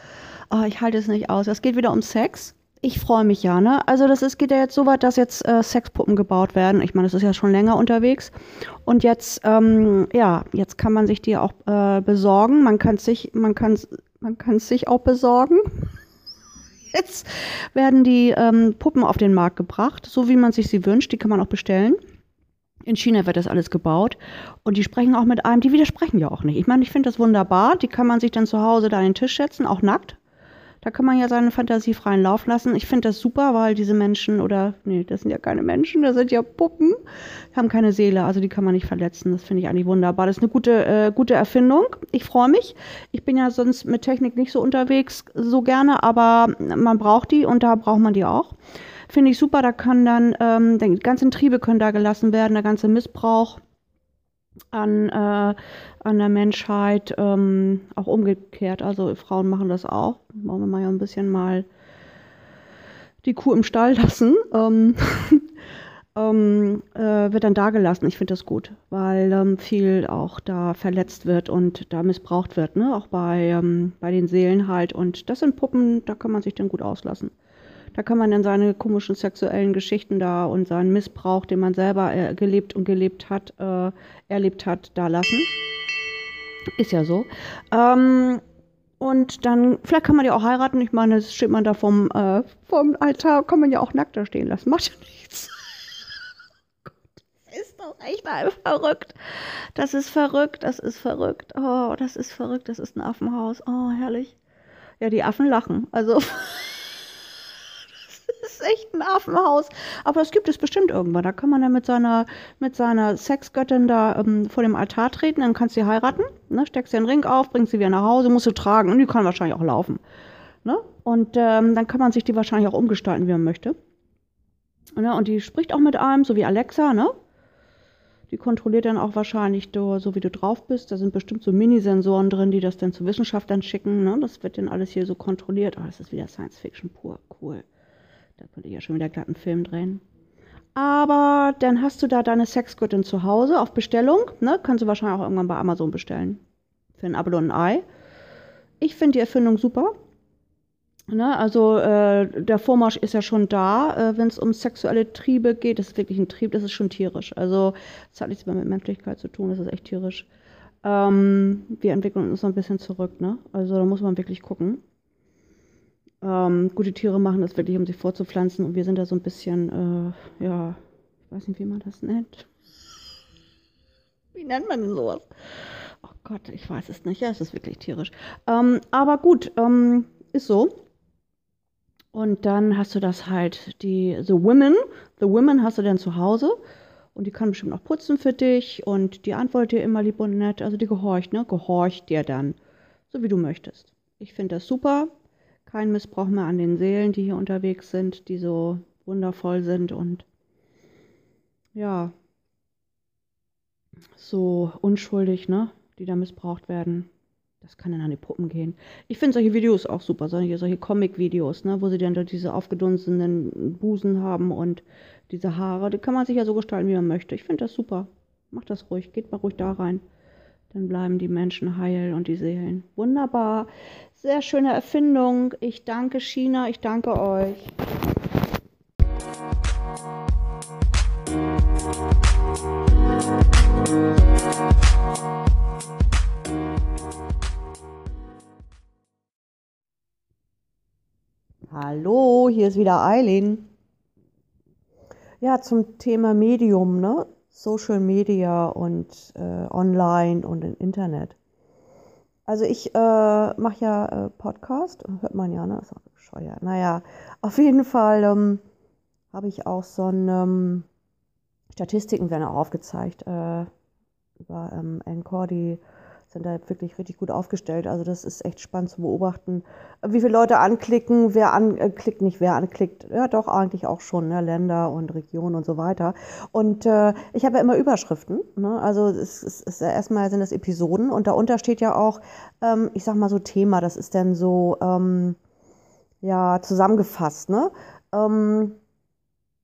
Oh, ich halte es nicht aus. Es geht wieder um Sex. Ich freue mich ja, ne? Also das ist, geht ja jetzt so weit, dass jetzt äh, Sexpuppen gebaut werden. Ich meine, das ist ja schon länger unterwegs. Und jetzt, ähm, ja, jetzt kann man sich die auch äh, besorgen. Man kann sich, man kann, man kann sich auch besorgen. Jetzt werden die ähm, Puppen auf den Markt gebracht, so wie man sich sie wünscht. Die kann man auch bestellen. In China wird das alles gebaut und die sprechen auch mit einem, die widersprechen ja auch nicht. Ich meine, ich finde das wunderbar. Die kann man sich dann zu Hause da an den Tisch setzen, auch nackt. Da kann man ja seine Fantasie freien Lauf lassen. Ich finde das super, weil diese Menschen oder, nee, das sind ja keine Menschen, das sind ja Puppen, haben keine Seele, also die kann man nicht verletzen. Das finde ich eigentlich wunderbar. Das ist eine gute, äh, gute Erfindung. Ich freue mich. Ich bin ja sonst mit Technik nicht so unterwegs, so gerne, aber man braucht die und da braucht man die auch. Finde ich super, da kann dann, ähm, die ganzen Triebe können da gelassen werden, der ganze Missbrauch an, äh, an der Menschheit, ähm, auch umgekehrt. Also Frauen machen das auch. Wollen wir mal ja ein bisschen mal die Kuh im Stall lassen. Ähm, ähm, äh, wird dann da gelassen. Ich finde das gut, weil ähm, viel auch da verletzt wird und da missbraucht wird, ne? Auch bei, ähm, bei den Seelen halt. Und das sind Puppen, da kann man sich dann gut auslassen. Da kann man dann seine komischen sexuellen Geschichten da und seinen Missbrauch, den man selber äh, gelebt und gelebt hat, äh, erlebt hat, da lassen. Ist ja so. Ähm, und dann, vielleicht kann man ja auch heiraten. Ich meine, das steht man da vom, äh, vom Altar, kann man ja auch nackt da stehen lassen. Macht ja nichts. Ist doch echt verrückt. Das ist verrückt, das ist verrückt. Oh, das ist verrückt, das ist ein Affenhaus. Oh, herrlich. Ja, die Affen lachen. Also. ist echt ein Affenhaus. Aber das gibt es bestimmt irgendwann. Da kann man dann mit seiner, mit seiner Sexgöttin da ähm, vor dem Altar treten, dann kannst du sie heiraten, ne? steckst den Ring auf, bringst sie wieder nach Hause, musst du tragen und die kann wahrscheinlich auch laufen. Ne? Und ähm, dann kann man sich die wahrscheinlich auch umgestalten, wie man möchte. Ne? Und die spricht auch mit einem, so wie Alexa, ne? Die kontrolliert dann auch wahrscheinlich du, so, wie du drauf bist. Da sind bestimmt so Mini-Sensoren drin, die das dann zu Wissenschaftlern schicken. Ne? Das wird dann alles hier so kontrolliert. Oh, das ist wieder Science Fiction pur. Cool. Da könnte ich ja schon wieder glatt einen Film drehen. Aber dann hast du da deine Sexgöttin zu Hause auf Bestellung. Ne? Kannst du wahrscheinlich auch irgendwann bei Amazon bestellen. Für ein Apfel und ein Ei. Ich finde die Erfindung super. Ne? Also äh, der Vormarsch ist ja schon da, äh, wenn es um sexuelle Triebe geht. Das ist wirklich ein Trieb, das ist schon tierisch. Also das hat nichts mehr mit Menschlichkeit zu tun, das ist echt tierisch. Ähm, wir entwickeln uns so ein bisschen zurück. Ne? Also da muss man wirklich gucken. Ähm, gute Tiere machen das wirklich, um sich vorzupflanzen. Und wir sind da so ein bisschen, äh, ja, ich weiß nicht, wie man das nennt. Wie nennt man denn sowas? Oh Gott, ich weiß es nicht. Ja, es ist wirklich tierisch. Ähm, aber gut, ähm, ist so. Und dann hast du das halt, die The Women. The Women hast du dann zu Hause. Und die kann bestimmt auch putzen für dich. Und die antwortet dir immer lieb und nett. Also die gehorcht, ne? Gehorcht dir dann. So wie du möchtest. Ich finde das super kein Missbrauch mehr an den Seelen, die hier unterwegs sind, die so wundervoll sind und ja, so unschuldig, ne, die da missbraucht werden. Das kann dann an die Puppen gehen. Ich finde solche Videos auch super, solche, solche Comic-Videos, ne, wo sie dann diese aufgedunsenen Busen haben und diese Haare. Die kann man sich ja so gestalten, wie man möchte. Ich finde das super. Macht das ruhig, geht mal ruhig da rein. Dann bleiben die Menschen heil und die Seelen. Wunderbar. Sehr schöne Erfindung. Ich danke China, ich danke euch. Hallo, hier ist wieder Eileen. Ja, zum Thema Medium, ne? Social Media und äh, Online und im Internet. Also ich äh, mache ja äh, Podcast, hört man ja, ne? Ist auch bescheuert. Naja, auf jeden Fall ähm, habe ich auch so ein ähm, Statistiken werden auch aufgezeigt äh, über ähm, Encore, die sind da wirklich richtig gut aufgestellt. Also das ist echt spannend zu beobachten, wie viele Leute anklicken, wer anklickt, äh, nicht wer anklickt. Ja, doch eigentlich auch schon, ne? Länder und Regionen und so weiter. Und äh, ich habe ja immer Überschriften. Ne? Also es ist, es ist erstmal sind das Episoden und darunter steht ja auch, ähm, ich sag mal so Thema. Das ist dann so ähm, ja zusammengefasst. Ne? Ähm,